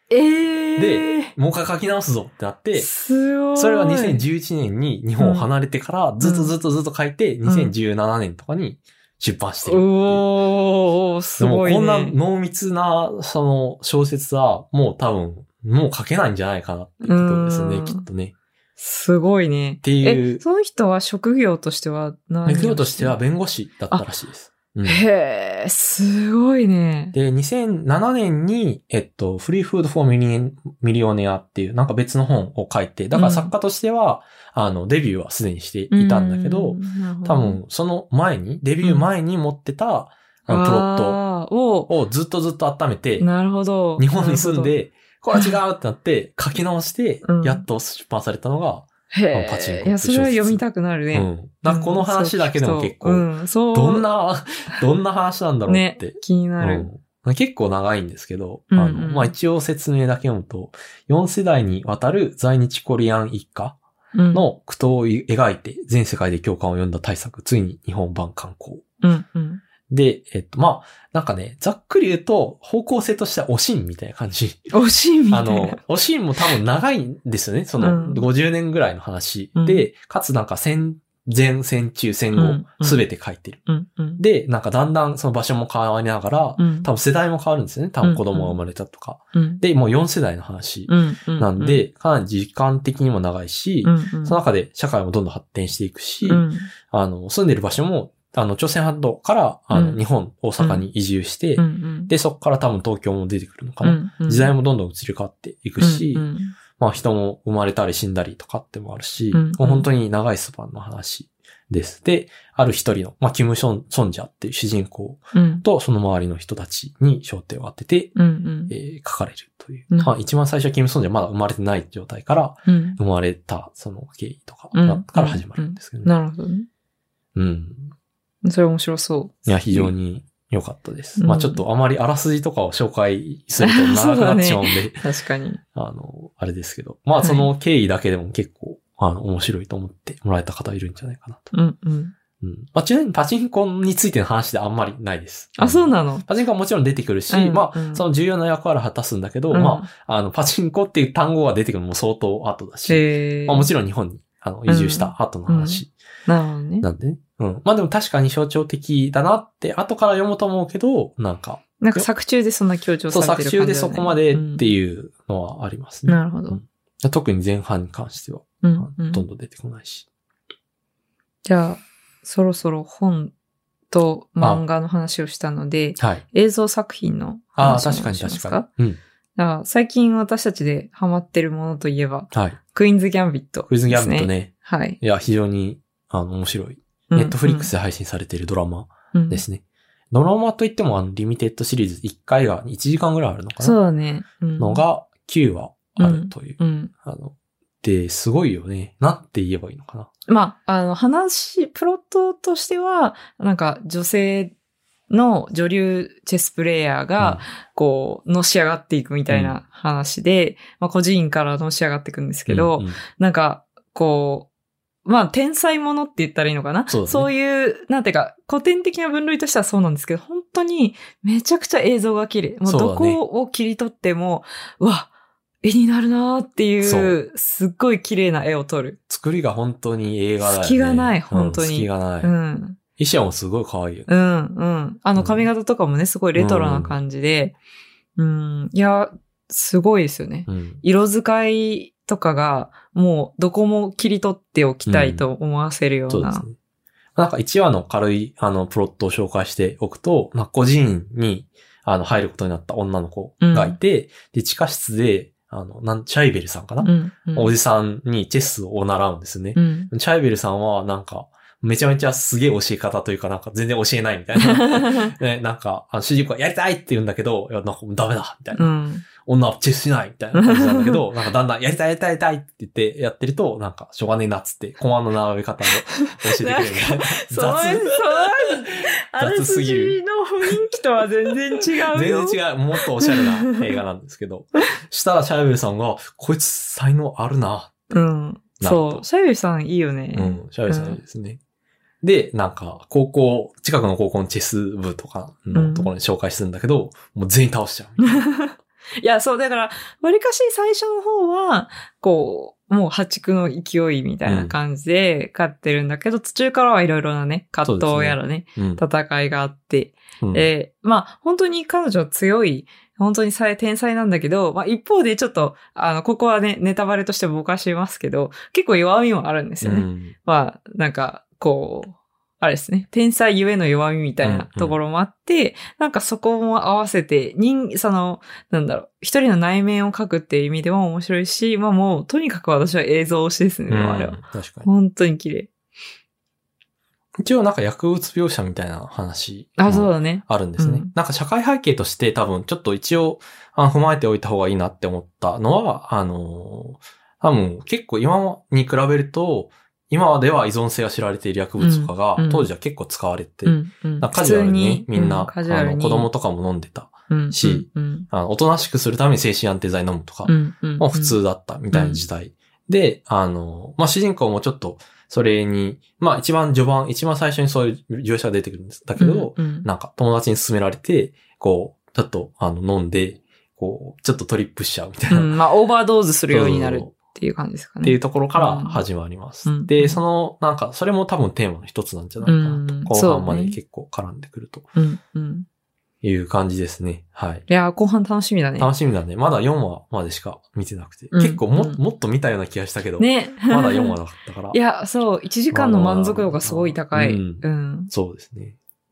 えー、もう一回書き直すぞってなって、すごい。それが2011年に日本を離れてからずっとずっとずっと書いて、ん2017年とかに出版してるっていう。おー、すでもごい、ね。こんな濃密な、その小説はもう多分、もう書けないんじゃないかなっていうところですうね、んきっとね。すごいね。っていうえ、その人は職業としては何を勉強としては弁護士だったらしいです。うんへえ、すごいね。で、2007年に、えっと、フリーフードフォーミリオミリオネアっていう、なんか別の本を書いて、だから作家としては、あの、デビューはすでにしていたんだけど、うん、なるほど多分、その前に、デビュー前に持ってた、あのプロットあーを、をずっとずっと温めて、なるほど。 日本に住んなるで、これは違うってなって、書き直して うん、やっと出版されたのが、ほど、へパチンコっーていや、それ小は説読みたくなるうね。ん。だからこの話だけでも結う構、ん、そう。どんな、 どんな話なんだろうっねて。、気になる。うん、結構長いんですけど、うんあうのんまあ、一応説明だけ読むと、4世代にわたる在日コリアン一家うん、の苦闘を描いて全世界で共感を呼んだ大作、ついに日本版刊行。うん、うん。で、えっと、まあ、なんかね、ざっくり言うと、方向性としてはおしんみたいな感じ。惜しいみたあいな。の、おしんも多分長いんですよね。そうんの、50年ぐらいの話。うんで、かつなんか戦前、戦中、戦う後ん、うんすべて書いてる。うん、うん。で、なんかだんだんその場所も変わりながら、うん多分世代も変わるんですよね。多分子供が生まれたとか。うん、で、もう4世代の話うん、うなんで、かなり時間的にも長いしう、ん、うん、その中で社会もどんどん発展していくし、うん、あの、住んでる場所も、あの、朝鮮半島から、あうんの、日本、大阪に移住してう、ん、で、そこから多分東京も出てくるのかうな。ん、うん、時代ももどんどん移り変わっていくし、まあ人も生まれたり死んだりとかってもあるし、うんもう本当に長いスパンの話です。で、ある一人の、まあキム・ション、ソンジャーっていう主人公うん、とその周りの人たちに焦点を当てて、うん、えー書かれるという。うんまあ一番最初はキム・ソンジャーまだ生まれてない状態からうん。生まれたその経緯とかうんから始まるんですけどね。なるほどね。うん。それ面白そう。いや、非常に良かったです。うんまあちょっとあまりあらすじとかを紹介すると長くなってしまうんで、確かに。あの、あれですけど。まあ、その経緯だけでも結構、あの、面白いと思ってもらえた方いるんじゃないかなと。うんうん。うん。まあ、ちなみにパチンコについての話であんまりないです。あ、そうなのパチンコはもちろん出てくるし、うんまうあ、んその重要な役割を果たすんだけど、まあ、あの、パチンコっていう単語が出てくるのも相当後だうんし、へえ。まあ、もちろん日本に、あの、移住した後の話なるほどね。なんでね。うん。まあ、でも確かに象徴的だなって、後から読むと思うけど、なんか、なんか作中でそんな強調そう、され作てる感じ、ね、中でそこまでってういうのはありますん。ね。なるほど。特に前半に関しては。うん、うん。どんどん出てこないし。じゃあ、そろそろ本と漫画の話をしたので、はい。映像作品のああ、話を確しかまにす確かかに。うん。だから最近私たちでハマってるものといえば、はい。クイーンズ・ギャンビット、クイズギャンビット。ね。はい。いや、非常に、あの、面白い。うんネットフリックスで配信されているドラマうんですね。ドラマといっても、あの、リミテッドシリーズ1回が1時間ぐらいあるのかそうなだね。うんの、が9話あるという。うん。あの、で、すごいよね。なんて言えばいいのかな。まあ、あの、話、プロットとしては、なんか女性の女流チェスプレイヤーが、こう、のし上がっていくみたいな話で、まあ、個人からのし上がっていくんですうん、けど、うんうんなんか、こう、まあ、天才ものって言ったらいいのかなそうですねいう、なんていうか、古典的な分類としてはそうなんですけど、本当にめちゃくちゃ映像が綺麗。もうそうだどねこを切り取っても、うわ、絵になるなーってい、そうすっごい綺麗な絵を撮る。作りが本当に映画だよね。隙がない本当にうん隙がない。う衣ん。装もすごい可愛いよね。うん、うん。あうのん髪型とかもね、すごいレトロな感じで、うん、いや、すごいですよね。うん。色使いとかが、もうどこも切り取っておきたいと思わせるよそううでな。すね。なんか1話の軽い、あの、プロットを紹介しておくと、まあ、個人に、あの、入ることになった女の子がいて、で、地下室で、あの、なん、チャイベルさんかな、うんうんおじさんにチェスを習うんですねう。んチャイベルさんは、なんか、めちゃめちゃすげえ教え方というか、なんか全然教え ないみたいな。ね、なんか、あの主人公はやりたいって言うんだけど、いや、なんかダメだみたいうな。ん女はチェスしないみたいな感じなんだけど、 なんかだんだんやりたいやりたいやりたいって言ってやってると、なんかしょうがねえなっつって、コマの並べ方を教えてくれるみたいな。その、その雑、あら雑すすぎるじの雰囲気とは全然違うよ。 全然違う、もっとおしゃれな映画なんですけ ど。したらシャイベルさんが、こいつ才能あるな。うん。なるほそどう。シャイビさんいいよね。うん、シャイベルさんいいですね。で、なんか、高校、近くの高校のチェス部とかのところに紹介するんだけど、もう全員倒しちゃう。 いや、そう、だから、わりかし最初の方は、こう、もう破竹の勢いみたいな感じで勝ってるんだけど、途中からはいろいろなね、葛そうです藤ねやらね、うん。戦いがあって、うんえーまあ、本当に彼女は強い、本当にさ天才なんだけど、まあ、一方でちょっと、あの、ここはね、ネタバレとしてぼかしますけど、結構弱みもあるんですよね。うんまあ、なんか、こう、あれですね。天才ゆえの弱みみたいなところもあって、なんかそこも合わせて、人、その、なんだろう、一人の内面を描くっていう意味でも面白いし、まあもう、とにかく私は映像推しですね、うんあれは。確かに。本当に綺麗。一応なんか薬物描写みたいな話。あ、そうだね。あるんですね。うんなんか社会背景として多分ちょっと一応あ踏まえておいた方がいいなって思ったのは、あのー多分結構今に比べると、今までは依存性が知られている薬物とかが、うんうん当時は結構使われて、うん、うん。なんかカジュアルにね、普通みんな、うカジュアあルのに子供とかも飲んでた。うんし、うんうんあのおとなしくするために精神安定剤飲むとか、うんうんもう普通だったみたいな時代。で、あの、まあ、主人公もちょっと、それに、まあ、一番序盤、一番最初にそういう描写が出てくるんです。だけど、うんなんか友達に勧められて、こう、ちょっとあの飲んで、こう、ちょっとトリップしちゃうみたいうな。ん、まあ、オーバードーズすするようになるっていう感じですかね。っていうところから始まります。うんで、その、なんか、それも多分テーマの一つなんじゃないかなと。うん後半まそうでね結構絡んでくるとうん、うん。いう感じですね。はい。いやー、後半楽しみだね。楽しみだね。まだ4話までしか見てなくて。うん結構も、うんもっと見たような気がしたけど、ね。まだ4話なかったから。 いや、そう、1時間の満足度がすごい高い。ううんん。そうですね。